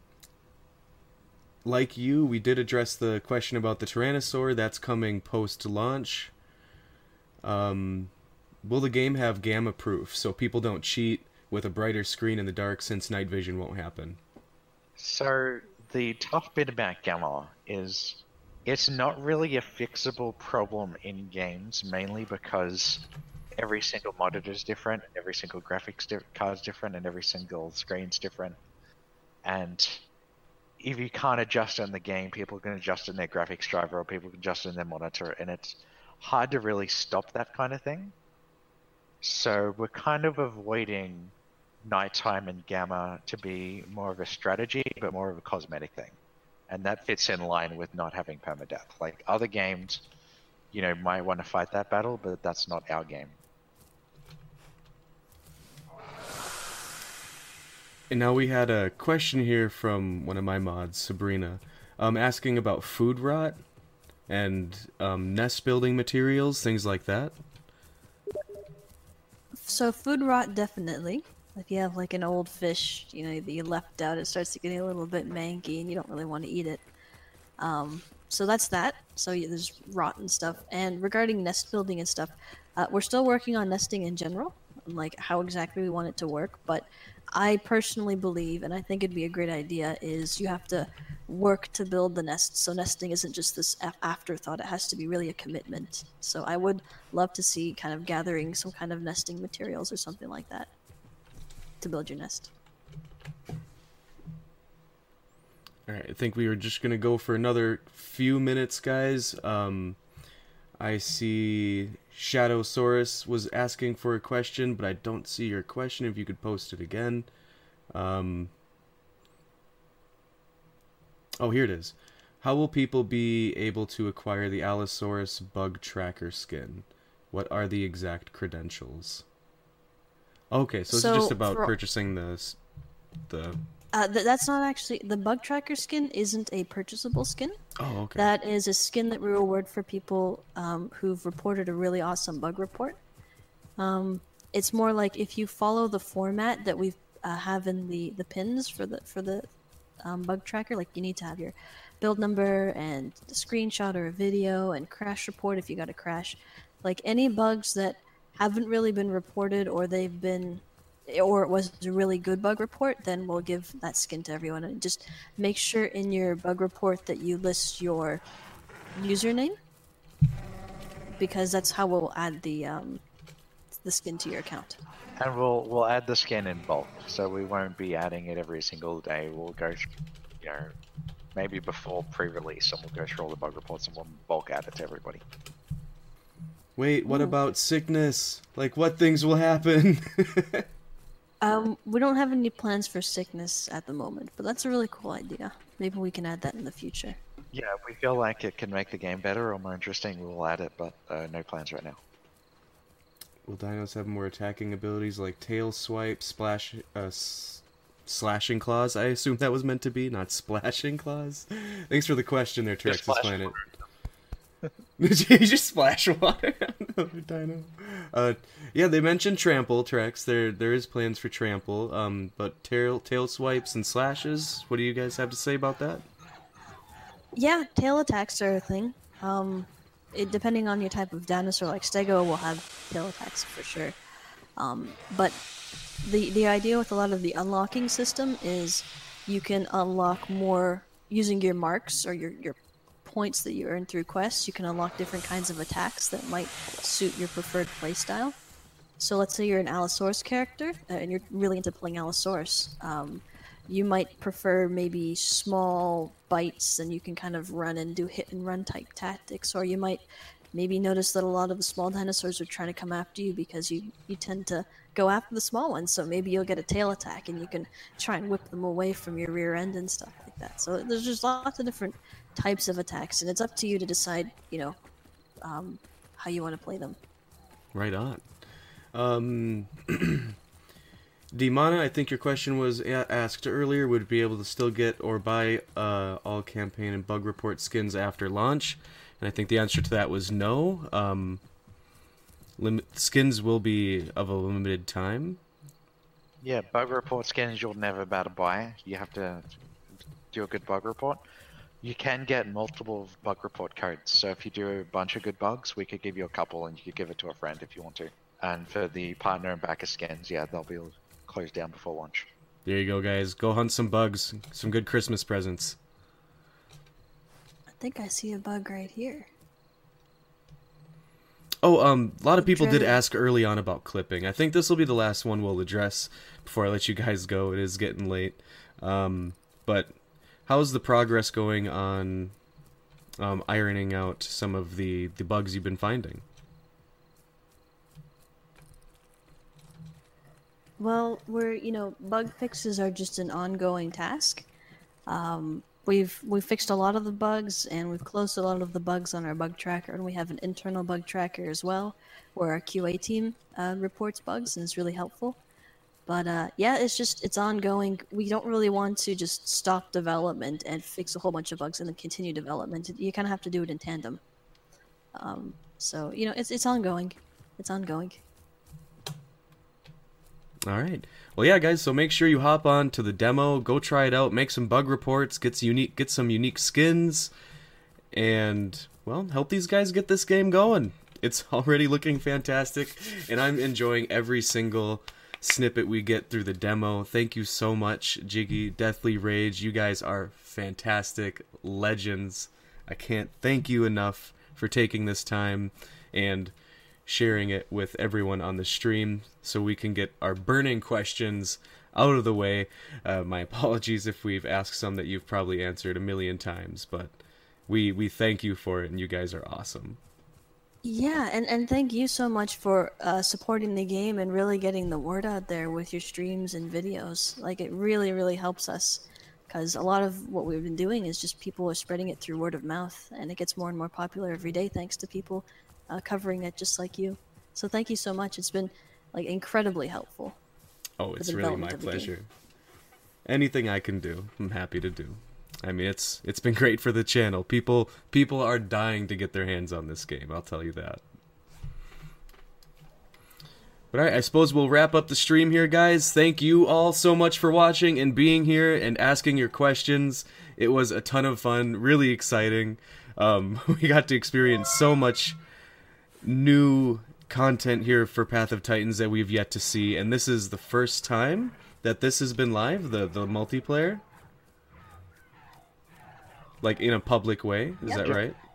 like you, we did address the question about the Tyrannosaur. That's coming post launch. Um, will the game have gamma proof so people don't cheat with a brighter screen in the dark since night vision won't happen? So, the tough bit about gamma is it's not really a fixable problem in games, mainly because every single monitor is different, every single graphics di- card is different, and every single screen's different. And if you can't adjust in the game, people can adjust in their graphics driver or people can adjust in their monitor, and it's hard to really stop that kind of thing. So we're kind of avoiding nighttime and gamma to be more of a strategy, but more of a cosmetic thing. And that fits in line with not having permadeath. Like other games, you know, might want to fight that battle, but that's not our game. And now we had a question here from one of my mods, Sabrina, um, asking about food rot and um, nest building materials, things like that. So food rot definitely. If you have like an old fish, you know, that you left out, it starts to get a little bit manky, and you don't really want to eat it. Um, so that's that. So yeah, there's rot and stuff. And regarding nest building and stuff, uh, we're still working on nesting in general, like how exactly we want it to work. But I personally believe, and I think it'd be a great idea, is you have to work to build the nest. So nesting isn't just this afterthought; it has to be really a commitment. So I would love to see kind of gathering some kind of nesting materials or something like that to build your nest. All right, I think we are just gonna go for another few minutes, guys. Um, I see Shadow Shadowsaurus was asking for a question, but I don't see your question. If you could post it again. Um, oh, here it is. How will people be able to acquire the Allosaurus bug tracker skin? What are the exact credentials? Okay, so, So, it's just about for- purchasing the the. Uh, th- that's not actually the bug tracker skin. Isn't a purchasable skin. Oh, okay. That is a skin that we reward for people um, who've reported a really awesome bug report. Um, it's more like if you follow the format that we uh, have in the, the pins for the for the um, bug tracker, like you need to have your build number and a screenshot or a video and crash report if you got a crash. Like any bugs that haven't really been reported or they've been or it was a really good bug report, then we'll give that skin to everyone. And just make sure in your bug report that you list your username because that's how we'll add the um, the skin to your account. And we'll we'll add the skin in bulk, so we won't be adding it every single day. We'll go, th- you know, maybe before pre-release, and we'll go through all the bug reports and we'll bulk add it to everybody. Wait, what Ooh. about sickness? Like, what things will happen? Um, we don't have any plans for sickness at the moment, but that's a really cool idea. Maybe we can add that in the future. Yeah, if we feel like it can make the game better or more interesting, we'll add it, but uh, no plans right now. will dinos have more attacking abilities like tail swipe, splash, uh, s- slashing claws? I assume that was meant to be, not splashing claws. Thanks for the question there, Trex. splash Planet. Did you just splash water on another dino? Uh, yeah, they mentioned trample, Trex. There, there is plans for trample. Um, but tail, tail swipes and slashes. What do you guys have to say about that? Yeah, tail attacks are a thing. Um, it, depending on your type of dinosaur, like Stego will have tail attacks for sure. Um, but the the idea with a lot of the unlocking system is you can unlock more using your marks or your your points that you earn through quests. You can unlock different kinds of attacks that might suit your preferred playstyle. So let's say you're an Allosaurus character uh, and you're really into playing Allosaurus. Um, you might prefer maybe small bites and you can kind of run and do hit and run type tactics, or you might maybe notice that a lot of the small dinosaurs are trying to come after you because you, you tend to go after the small ones. So maybe you'll get a tail attack and you can try and whip them away from your rear end and stuff like that. So there's just lots of different types of attacks, and it's up to you to decide, you know, um, how you want to play them. Right on. Um, Demana, I think your question was a- asked earlier. Would be able to still get or buy uh, all campaign and bug report skins after launch? And I think the answer to that was no. Um, lim- skins will be of a limited time. Yeah, bug report skins you'll never be able to buy. You have to do a good bug report. You can get multiple bug report codes. So if you do a bunch of good bugs, we could give you a couple and you could give it to a friend if you want to. And for the partner and backer skins, yeah, they'll be closed down before launch. There you go, guys. Go hunt some bugs, some good Christmas presents. I think I see a bug right here. Oh, um, a lot of people did ask early on about clipping. I think this will be the last one we'll address before I let you guys go. It is getting late. Um, but how's the progress going on um, ironing out some of the, the bugs you've been finding? Well, we're you know bug fixes are just an ongoing task. Um, we've we've fixed a lot of the bugs and we've closed a lot of the bugs on our bug tracker, and we have an internal bug tracker as well, where our QA team uh, reports bugs and it's really helpful. But uh, yeah, it's just it's ongoing. We don't really want to just stop development and fix a whole bunch of bugs and then continue development. You kind of have to do it in tandem. Um, so you know, it's it's ongoing. It's ongoing. All right. Well, yeah, guys. So make sure you hop on to the demo, go try it out, make some bug reports, get unique, get some unique skins, and well, help these guys get this game going. It's already looking fantastic, and I'm enjoying every single snippet we get through the demo. Thank you so much, Jiggy, Deathly Rage. You guys are fantastic legends. I can't thank you enough for taking this time and sharing it with everyone on the stream so we can get our burning questions out of the way. Uh, my apologies if we've asked some that you've probably answered a million times, but we we thank you for it, and you guys are awesome. Yeah, and, and thank you so much for uh, supporting the game and really getting the word out there with your streams and videos. Like, it really, really helps us because a lot of what we've been doing is just people are spreading it through word of mouth, and it gets more and more popular every day thanks to people uh, covering it just like you. So, thank you so much. It's been like incredibly helpful. Oh, it's really my development of the game. pleasure. Anything I can do, I'm happy to do. I mean, it's it's been great for the channel. People people are dying to get their hands on this game. I'll tell you that. But all right, I suppose we'll wrap up the stream here, guys. Thank you all so much for watching and being here and asking your questions. It was a ton of fun, really exciting. Um, we got to experience so much new content here for Path of Titans that we've yet to see, and this is the first time that this has been live, the the multiplayer, like in a public way. Is that Yep. right?